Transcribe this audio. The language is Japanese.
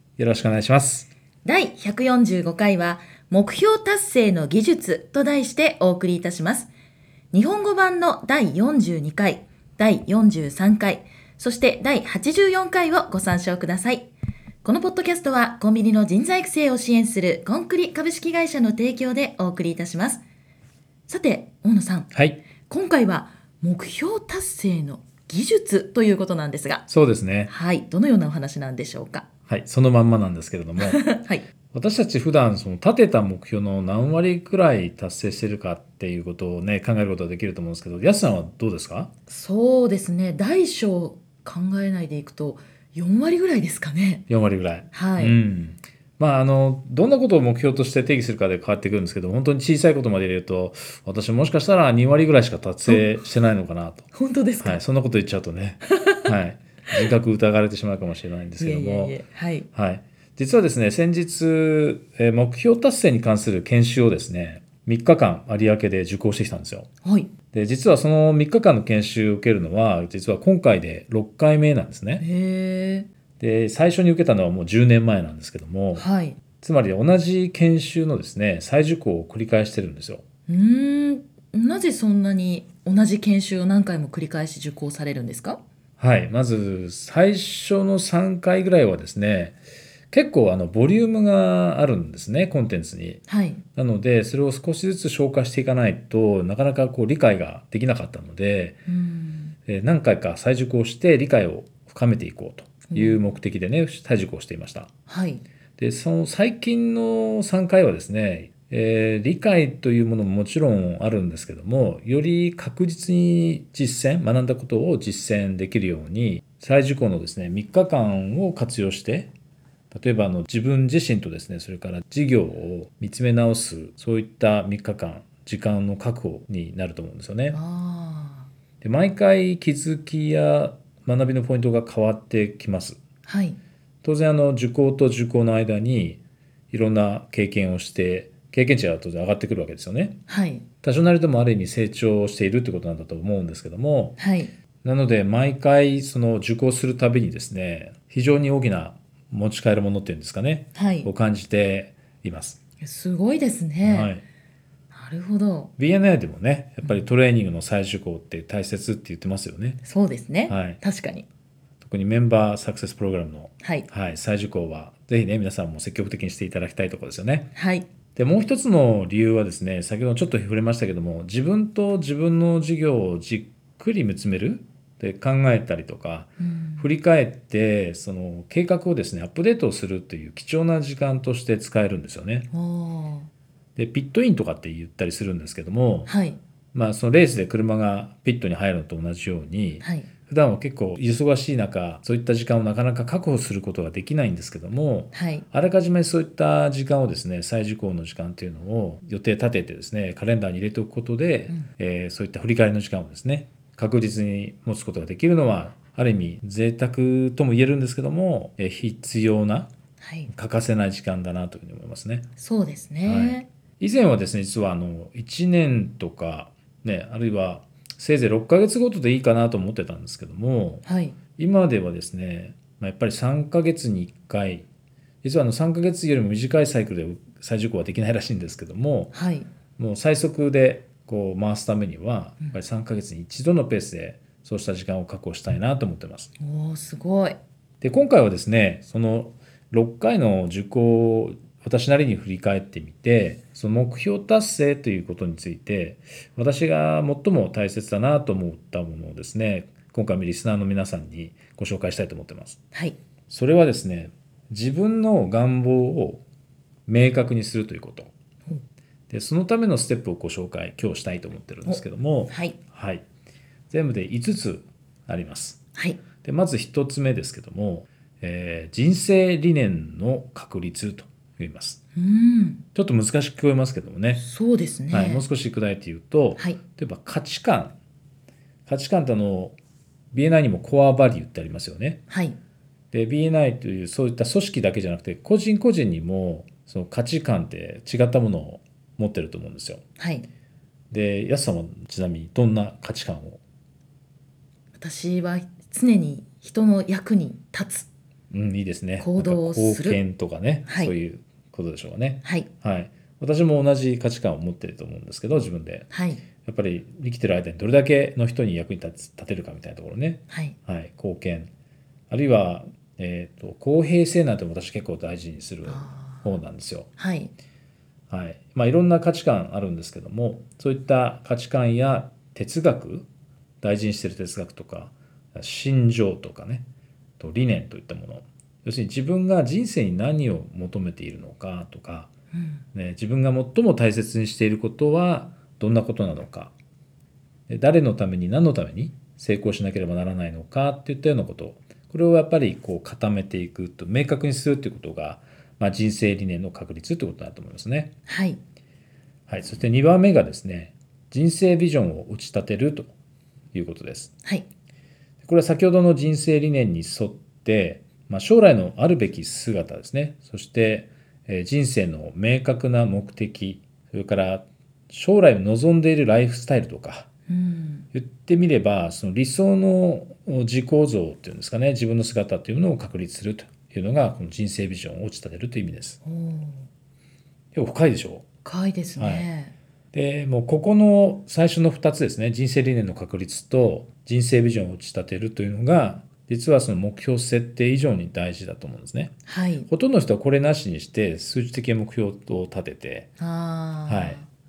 よろしくお願いします。第145回は、目標達成の技術と題してお送りいたします。日本語版の第42回、第43回、そして第84回をご参照ください。このポッドキャストはコンビニの人材育成を支援するコンクリ株式会社の提供でお送りいたします。さて、大野さん、はい。今回は目標達成の技術ということなんですが、そうですね。はい、どのようなお話なんでしょうか。 はい。そのまんまなんですけれども、はい、私たち普段、その立てた目標の何割くらい達成してるかっていうことをね、考えることができると思うんですけど、安さんはどうですかそうですね大小考えないでいくと4割ぐらいですかね ?4 割ぐらい。はい、うん。まあ、あの、どんなことを目標として定義するかで変わってくるんですけど、本当に小さいことまで入れると、私もしかしたら2割ぐらいしか達成してないのかなと。本当ですか、はい。そんなこと言っちゃうとね、 はい。人格疑われてしまうかもしれないんですいけえども。いえいえはいはい、実はですね先日、えー目標達成に関する研修をですね3日間有明で受講してきたんですよはいで実はその3日間の研修を受けるのは実は今回で6回目なんですねへで最初に受けたのはもう10年前なんですけどえもはいつまり同じ研修のですね再受講を繰り返してるんですようーんなぜそんなに同じ研修を何回も繰り返し受講されるんですかはいまず最初の3回ぐらいはですね結構あのボリュームがあるんですねコンテンツにはいなので、それを少しずつ消化していかないとなかなかこう理解ができなかったので、うんえー何回か再受講して理解を深めていこうという目的でね、再受講していました。はいで、その最近の3回はですね、えー理解というものももちろんあるんですけども、より確実に実践、学んだことを実践できるように、再受講のですね、3日間を活用して、例えばあの自分自身とですねそれから事業を見つめ直すそういった3日間時間の確保になると思うんですよね。あで毎回気づきや学びのポイントが変わってきます。ーはい当然あの受講と受講の間にいろんな経験をして経験値が当然上がってくるわけですよね。はい多少なりともある意味成長しているってことなんだと思うんですけどもはいなので毎回その受講するたびにですね非常に大きな持ち帰るものっていうんですかねはいを感じています。すごいですね、はい、なるほど BNI でもねやっぱりトレーニングの再受講って大切って言ってますよね。そうですね、はい、確かに特にメンバーサクセスプログラムの、はいはい、再受講はぜひね皆さんも積極的にしていただきたいところですよね。はいでもう一つの理由はですね先ほどちょっと触れましたけども自分と自分の事業をじっくり見つめるで考えたりとかうん振り返ってその計画をですねアップデートをするという貴重な時間として使えるんですよね。おーでピットインとかって言ったりするんですけども、はいまあ、そのレースで車がピットに入るのと同じようにはい普段は結構忙しい中そういった時間をなかなか確保することができないんですけどもはいあらかじめそういった時間をですね再受講の時間っていうのを予定立ててですねカレンダーに入れておくことで、うんえーそういった振り返りの時間をですね確実に持つことができるのはある意味贅沢とも言えるんですけども、えー必要なはい欠かせない時間だなというふうに思いますね。そうですね。以前はですね実はあの1年とか、ね、あるいはせいぜい6ヶ月ごとでいいかなと思ってたんですけどもはい。今ではですね、まあ、やっぱり3ヶ月に1回実はあの3ヶ月よりも短いサイクルで再受講はできないらしいんですけどもはい。もう最速でこう回すためにはやっぱり3ヶ月に1度のペースでそうした時間を確保したいなと思ってます。おお、すごい。で今回はですねその6回の受講を私なりに振り返ってみてその目標達成ということについて私が最も大切だなと思ったものをですね今回もリスナーの皆さんにご紹介したいと思ってます。はい。それはですね自分の願望を明確にするということうんでそのためのステップをご紹介今日したいと思ってるんですけども、はい。はい、全部で5つあります。はい。でまず1つ目ですけども、えー人生理念の確立と言いますうん。ちょっと難しく聞こえますけどもねそうですね。はい、もう少し砕いて言うと、はい。例えば価値観価値観ってあの BNI にもコアバリューってありますよねはい。で BNI というそういった組織だけじゃなくて個人個人にもその価値観って違ったものを持ってると思うんですよ。はい。で、安さんはちなみにどんな価値観を、私は常に人の役に立つ。うん、いいですね。行動をするなんか貢献とかね、はいそういうことでしょうかね。はい。はい。私も同じ価値観を持ってると思うんですけど、自分で。はい。やっぱり生きてる間にどれだけの人に役に立つ立てるかみたいなところね。はい。はい、貢献。あるいは、えっ、と、公平性なんて私結構大事にするあー方なんですよ。はい。はいまあ、いろんな価値観あるんですけどもそういった価値観や哲学大事にしている哲学とか心情とかねと理念といったもの要するに自分が人生に何を求めているのかとか、うん。ね、自分が最も大切にしていることはどんなことなのかで誰のために何のために成功しなければならないのかっていったようなことこれをやっぱりこう固めていくと明確にするということが、まあ、人生理念の確立ということだと思いますね。はい。はい、そして2番目がですね人生ビジョンを打ち立てるということです。はい。これは先ほどの人生理念に沿って、まあ、将来のあるべき姿ですねそして、えー人生の明確な目的それから将来を望んでいるライフスタイルとかうん。言ってみればその理想の自己像っていうんですかね自分の姿っていうのを確立するというのがこの人生ビジョンを打ち立てるという意味です。おお。結構深いでしょう深いですね。でもうここの最初の2つですね人生理念の確立と人生ビジョンを打ち立てるというのが実はその目標設定以上に大事だと思うんですね。はい。ほとんどの人はこれなしにして数字的な目標を立てて、ああ。はい、